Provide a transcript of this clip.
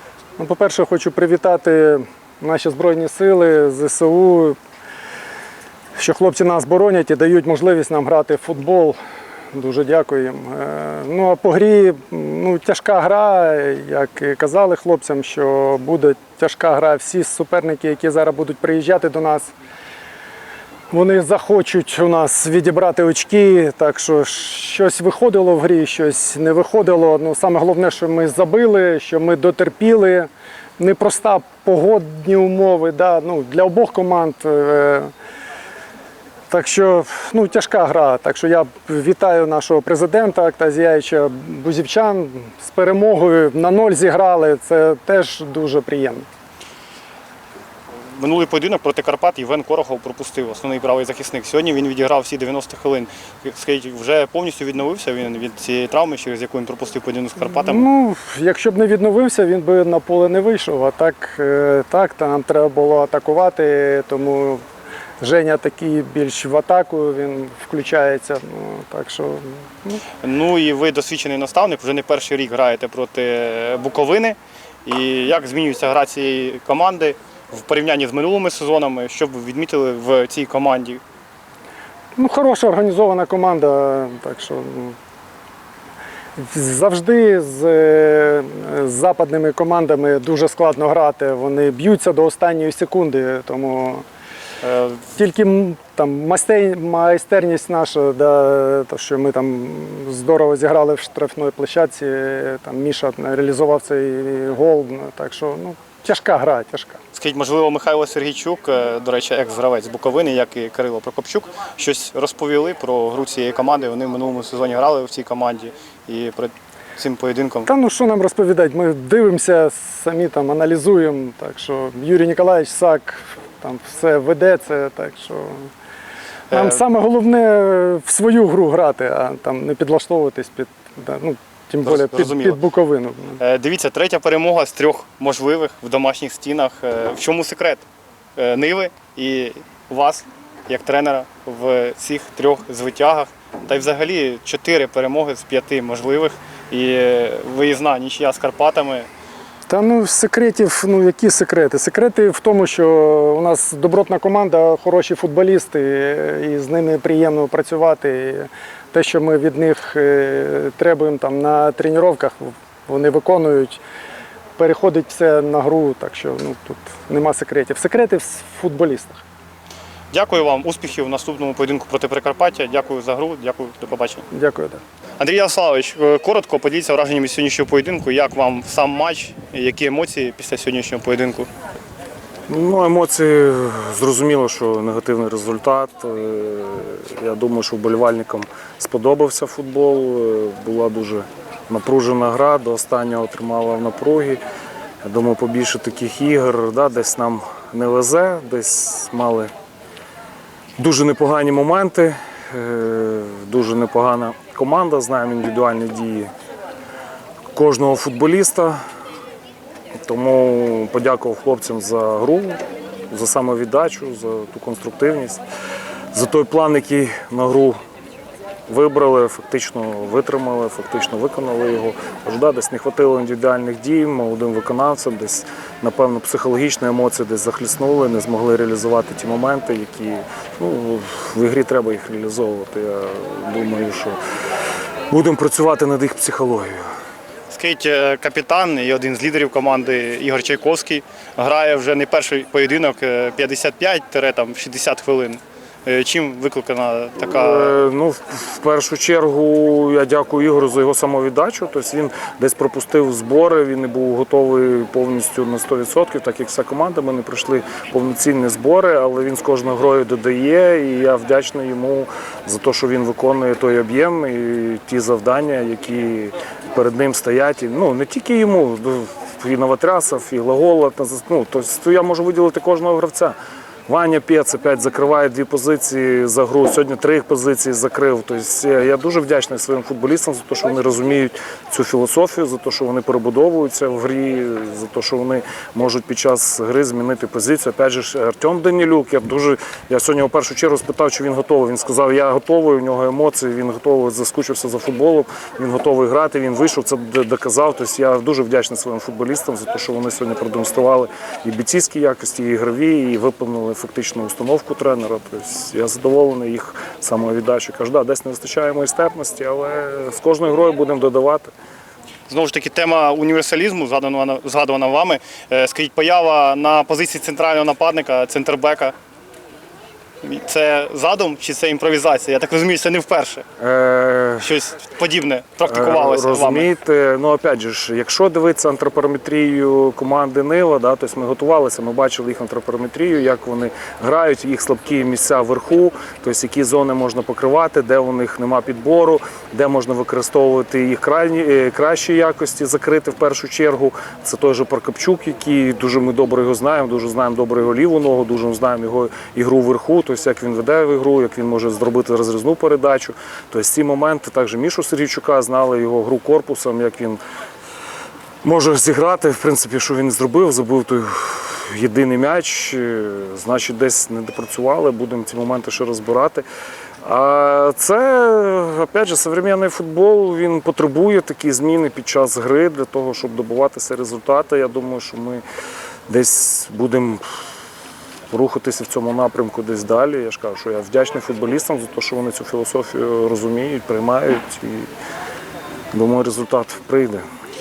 Ну, по-перше, хочу привітати наші Збройні Сили, ЗСУ, що хлопці нас боронять і дають можливість нам грати в футбол. Дуже дякую їм. Е, Ну а по грі ну, тяжка гра, як і казали хлопцям, що буде тяжка гра. Всі суперники, які зараз будуть приїжджати до нас, вони захочуть у нас відібрати очки. Так що щось виходило в грі, щось не виходило. Ну, саме головне, що ми забили, що ми дотерпіли. Непроста погодні умови да, ну, для обох команд. Е, так що ну, тяжка гра. Так що я вітаю нашого президента Актазіяча Бузівчан з перемогою. На ноль зіграли. Це теж дуже приємно. Минулий поєдинок проти Карпат Євген Корохов пропустив основний правий захисник. Сьогодні він відіграв всі 90 хвилин. Скажіть, вже повністю відновився він від цієї травми, через яку він пропустив поєдинок з Карпатами. Ну, якщо б не відновився, він би на поле не вийшов. А так, е, так та нам треба було атакувати, тому Женя такий більш в атаку він включається. Ну, так що ну, Ну і ви досвідчений наставник, вже не перший рік граєте проти Буковини. І як змінюється гра цієї команди в порівнянні з минулими сезонами? Що б ви відмітили в цій команді? Ну, хороша організована команда, так що ну, завжди з, е, з западними командами дуже складно грати. Вони б'ються до останньої секунди, тому Е, тільки там майстер- майстерність наша, да, то, що ми там здорово зіграли в штрафної площадці, там Міша реалізував цей гол. ну, Так що ну, тяжка гра, тяжка. Скажіть, можливо, Михайло Сергійчук, е, до речі, екс-гравець з Буковини, як і Кирило Прокопчук, щось розповіли про гру цієї команди. Вони в минулому сезоні грали в цій команді і перед цим поєдинком. Та ну що нам розповідати? Ми дивимося, самі там аналізуємо. Так що Юрій Ніколаєвич Сак там все веде це, так що. Нам Е, саме головне в свою гру грати, а там не підлаштовуватись під, да, ну, тим більше під, під Буковину. Е, Дивіться, третя перемога з трьох можливих в домашніх стінах. Е, В чому секрет Е, Ниви і вас, як тренера, в цих трьох звитягах? Та й взагалі чотири перемоги з п'яти можливих. І е, виїзна нічия з Карпатами. Та ну секретів, ну які секрети? Секрети в тому, що у нас добротна команда, хороші футболісти, і з ними приємно працювати. І те, що ми від них е, требуємо там на тренуваннях, вони виконують. Переходить все на гру, так що ну тут нема секретів. Секрети в футболістах. Дякую вам, успіхів в наступному поєдинку проти Прикарпаття. Дякую за гру, дякую, до побачення. Дякую. Да. Андрій Ярославович, е, коротко поділіться враженнями сьогоднішнього поєдинку. Як вам сам матч? Які емоції після сьогоднішнього поєдинку? Ну, емоції зрозуміло, що негативний результат. Е, Я думаю, що вболівальникам сподобався футбол. Е, Була дуже напружена гра, до останнього тримала в напругі. Я думаю, побільше таких ігор, да, десь нам не везе, десь мали дуже непогані моменти, дуже непогана команда, знаємо індивідуальні дії кожного футболіста. Тому подякував хлопцям за гру, за самовіддачу, за ту конструктивність, за той план, який на гру вибрали, фактично витримали, фактично виконали його. Тож, да, десь не вистачило індивідуальних дій молодим виконавцям, десь, напевно, психологічні емоції десь захліснули, не змогли реалізувати ті моменти, які ну, в ігрі треба їх реалізовувати. Я думаю, що будемо працювати над їх психологією. Скажіть, е, капітан і один з лідерів команди Ігор Чайковський грає вже не перший поєдинок е, 55-60 хвилин. Е, Чим викликана така Е, Ну, в- першу чергу я дякую Ігору за його самовіддачу. Тобто він десь пропустив збори, він не був готовий повністю на 100%, так як вся команда. Ми не пройшли повноцінні збори, але він з кожною грою додає. І я вдячний йому за те, що він виконує той об'єм і ті завдання, які перед ним стоять. І, Ну, не тільки йому, і Новотрясов, і Глагола. Ну, тобто я можу виділити кожного гравця. Ваня Пєц опять закриває дві позиції за гру. Сьогодні три позиції закрив. Тобто я- я дуже вдячний своїм футболістам за те, що вони розуміють цю філософію, за те, що вони перебудовуються в грі, за те, що вони можуть під час гри змінити позицію. Опять же, Артем Данілюк, я дуже я сьогодні в першу чергу спитав, чи він готовий. Він сказав, я готовий, у нього емоції, він готовий, заскучився за футболом, він готовий грати, він вийшов, це доказав. Тобто я дуже вдячний своїм футболістам за те, що вони сьогодні продемонстрували і бійцівські якості, і ігрові, і виповнили фактично установку тренера. Тобто я задоволений їх самовіддачею. Кажу, да, десь не вистачає майстерності, але з кожною грою будемо додавати. Знову ж таки, тема універсалізму, згадана, згадувана вами. Е, Скажіть, поява на позиції центрального нападника, центрбека. Це задум чи це імпровізація? Я так розумію, це не вперше. Е, Щось подібне практикувалося вами. Розумієте, ну опять же ж, якщо дивитися антропометрію команди Нива, да, тобто ми готувалися, ми бачили їх антропометрію, як вони грають, їх слабкі місця вверху, тобто які зони можна покривати, де у них нема підбору, де можна використовувати їх крайні, е, кращі якості, закрити в першу чергу. Це той же Прокопчук, який дуже ми добре його знаємо, дуже знаємо добре його ліву ногу, дуже знаємо його ігру вверху, тобто як він веде в ігру, як він може зробити розрізну передачу. Тобто ці моменти також Мішу Сергійчука знали його гру корпусом, як він може зіграти, в принципі, що він зробив, забив той єдиний м'яч, е, значить, десь не допрацювали, будемо ці моменти ще розбирати. А це, опять же, современний футбол, він потребує такі зміни під час гри для того, щоб добуватися результати. Я думаю, що ми десь будемо рухатися в цьому напрямку десь далі. Я ж кажу, що я вдячний футболістам за те, що вони цю філософію розуміють, приймають і думаю, результат прийде.